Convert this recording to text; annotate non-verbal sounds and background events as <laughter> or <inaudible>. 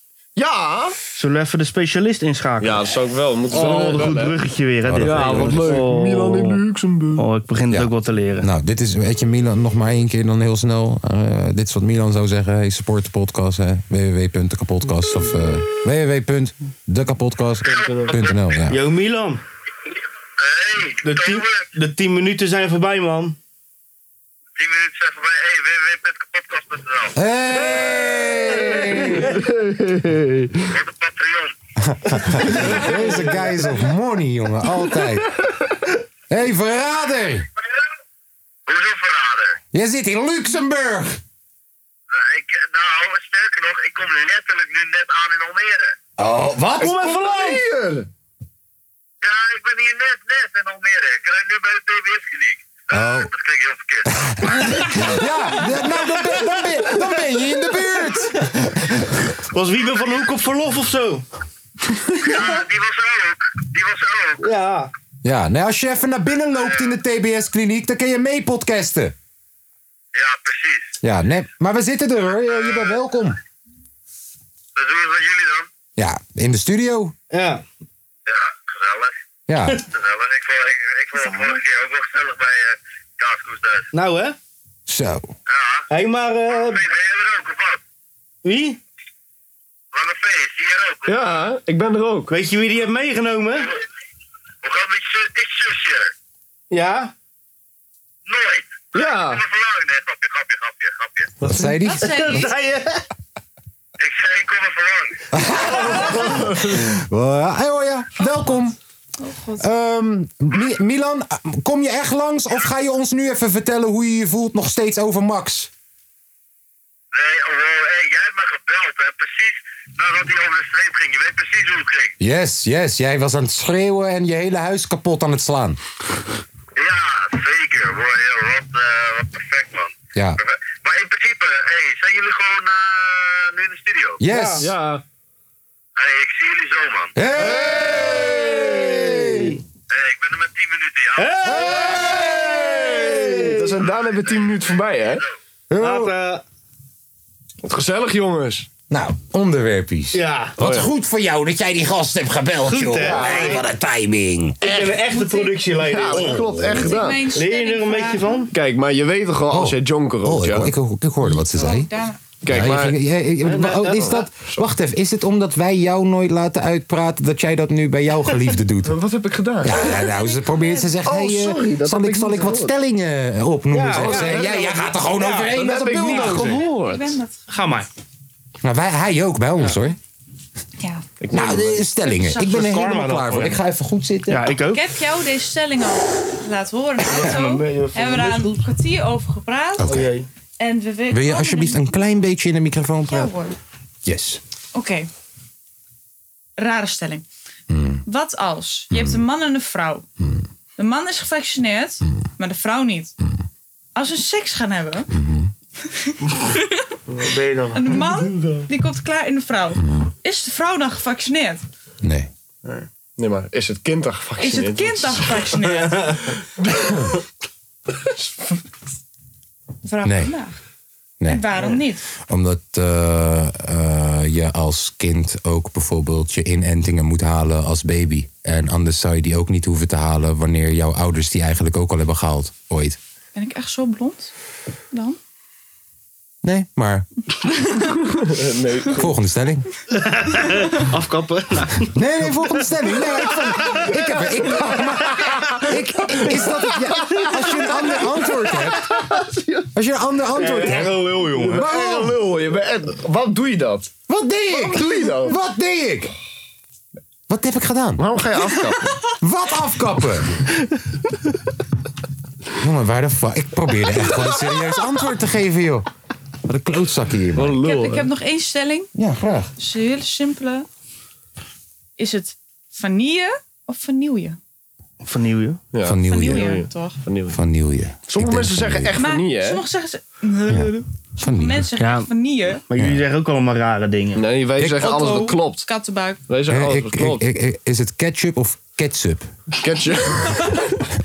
Ja! Zullen we even de specialist inschakelen? Ja, dat zou ik wel. Moeten we Oh, wel wat een goed bellen. bruggetje weer. Hè, dit. Ja, wat leuk. Oh. Milan in Luxemburg. Oh, ik begin het Ja. ook wel te leren. nou, dit is, weet je, Milan, nog maar één keer dan heel snel. Eh, dit is wat Milan zou zeggen. Hey, support de podcast, hè. www.dekapodcast <laughs> of eh www.dekapodcast.nl. <laughs> Ja. Yo Milan, de tien, de tien minuten zijn voorbij man. 10 minuten zijn voorbij. Hey, www.kapotkast.nl. Hey! Word een Patreon. Deze guy is of money, jongen. Altijd. hey, verrader! Hoezo verrader? Jij zit in Luxemburg! Nou, ik, nou, sterker nog, ik kom letterlijk nu net aan in Almere. Oh, wat? Kom even langs! Ja, ik ben hier net, net in Almere. Ik rijd nu bij de TBS-kliniek. Oh. Dat klinkt heel verkeerd. <laughs> Ja, ja, nou, dan ben, dan, ben, dan ben je in de buurt. Was Wiebe van de Hoek op verlof of zo? ja, die was er ook. Die was er ook. Ja. Ja, nou, als je even naar binnen loopt in de TBS-kliniek, dan kun je mee podcasten. Ja, precies. Ja, nee, maar we zitten er hoor. Je, je bent welkom. Dus hoe is het met jullie dan? Ja, in de studio. Ja. Ja, gezellig. <laughs> Ja, Gezellig. Ik vond, ik, ik vond het vorige keer ook wel gezellig bij eh Kaaskoes thuis. Nou hè? zo. Ja. Hé, maar eh, Hey, ben jij er ook of wat? wie? Lange feest, zie je er ook? Ja, ik ben er ook. Weet je wie die heeft meegenomen? Hoe gaat het met je zus- ik zusje? Ja. Nooit. Ja, Ik kom even langs. Nee, grapje, grapje, grapje, grapje. Wat zei die? Dat zei hij. Zei je? Ik zei, ik kom even langs. <laughs> Ja, hey, hoor ja, welkom. Oh god. Ehm, Mi- Milan, kom je echt langs of ga je ons nu even vertellen hoe je je voelt nog steeds over Max? Nee, oh, wow, hey, jij hebt me gebeld, hè. Precies nadat hij over de streep ging. Je weet precies hoe het ging. Yes, yes, jij was aan het schreeuwen en je hele huis kapot aan het slaan. Ja, zeker. Wow, ja, wat, eh, wat perfect, man. Ja. Perfect. Maar in principe, hey, zijn jullie gewoon eh, nu in de studio? Yes. ja. Hey, ik zie jullie zo, man. Hey! Hey, ik ben er met 10 minuten, ja. Dat zijn daarna hebben we 10 minuten voorbij, hè? eh, Later. Wat gezellig, jongens. Nou, onderwerpjes. Ja. Wat Oh ja. goed voor jou dat jij die gast hebt gebeld, Goed, joh. hè? Hey, wat een timing. Ik ben een echte productieleider. Ja, dat klopt, echt Moet ik gedaan. mijn Leer stelling je er een beetje vragen? van? Kijk, maar je weet toch al als jij jonker Oh, rookt, ik, ja? ik, ik hoorde wat ze zei. Daarna- Kijk, Ja, je maar- ging- je- je- Nee, nee, oh, nee, is dat, wacht even, is het omdat wij jou nooit laten uitpraten dat jij dat nu bij jouw geliefde doet? <laughs> Wat heb ik gedaan? Ja, ja, nou, ze probeert, ze zegt, Oh, hey, eh, sorry, dat zal heb ik, ik zal niet ik wat gehoord. stellingen eh, opnoemen? Ja, Zoals, ja, eh, dat jij, heb jij ik gaat er niet- gewoon ja, dat overheen met heb een ik niet bulldozer. gezegd. Ik ben dat. Ga maar. Nou, wij, hij ook bij ons hoor. Ja. Ik neem Nou, hem. de stellingen. Ik ben Karma er helemaal dan klaar voor. Oh, voor Ik ga even goed zitten. Ja, ik ook. Ik heb jou deze stelling al laten horen in de maar auto. ben je van Hebben we daar een kwartier over gepraat. Oh, Oké. Oh, jee. En we we- Wil je alsjeblieft een klein beetje in de microfoon Ja praten? hoor. Oké. Yes. Rare stelling. Hmm. Wat als je hebt een man en een vrouw. De man is gevaccineerd, Hmm. maar de vrouw niet. Als ze seks gaan hebben, Hmm. Wat ben je dan? en de man die komt klaar in de vrouw. Hmm. Is de vrouw dan <laughs> gevaccineerd? Nee. Nee, maar is het kind dan Is gevaccineerd? het kind dan <laughs> gevaccineerd? Vraag Nee. vandaag. Nee. En waarom niet? Omdat eh, eh, je als kind ook bijvoorbeeld je inentingen moet halen als baby. En anders zou je die ook niet hoeven te halen wanneer jouw ouders die eigenlijk ook al hebben gehaald ooit. Ben ik echt zo blond <laughs> dan? Nee, maar Nee, volgende stelling. <laughs> Afkappen. Nee, nee, volgende stelling. Nee, ik, vond- ik heb ik, maar- ik, <laughs> Is dat het? Ja, als je een ander antwoord hebt. Als je een ander antwoord hebt. een lul, jongen. Waarom? een lul. Je bent echt- Wat doe je dat? Wat deed Wat ik? doe je dan? Wat deed ik? Wat heb ik gedaan? Waarom ga je afkappen? Wat afkappen? Jongen, waar de fuck? Ik probeerde echt gewoon een serieus antwoord te geven, joh. Wat een klootzak hier. man. een Ik heb, ik heb nog één stelling. Ja, graag. Het is een hele simpele. Is het vanille of vanille? Vernieuw je. Ja. Van Nieuwje. Vanille, toch? Vanille. Van Nieuwje. Sommige mensen zeggen echt Maar vanille, hè? sommigen zeggen ze... Sommige Van Nieuwje. mensen zeggen Ja. vanille. Maar jullie zeggen ook allemaal rare dingen. Nee, wij zeggen alles wat Otto, klopt. Kattenbuik. Wij zeggen alles wat Eh, Ik, ik, klopt. ik, ik- is het ketchup of ketchup? Ketchup. <laughs>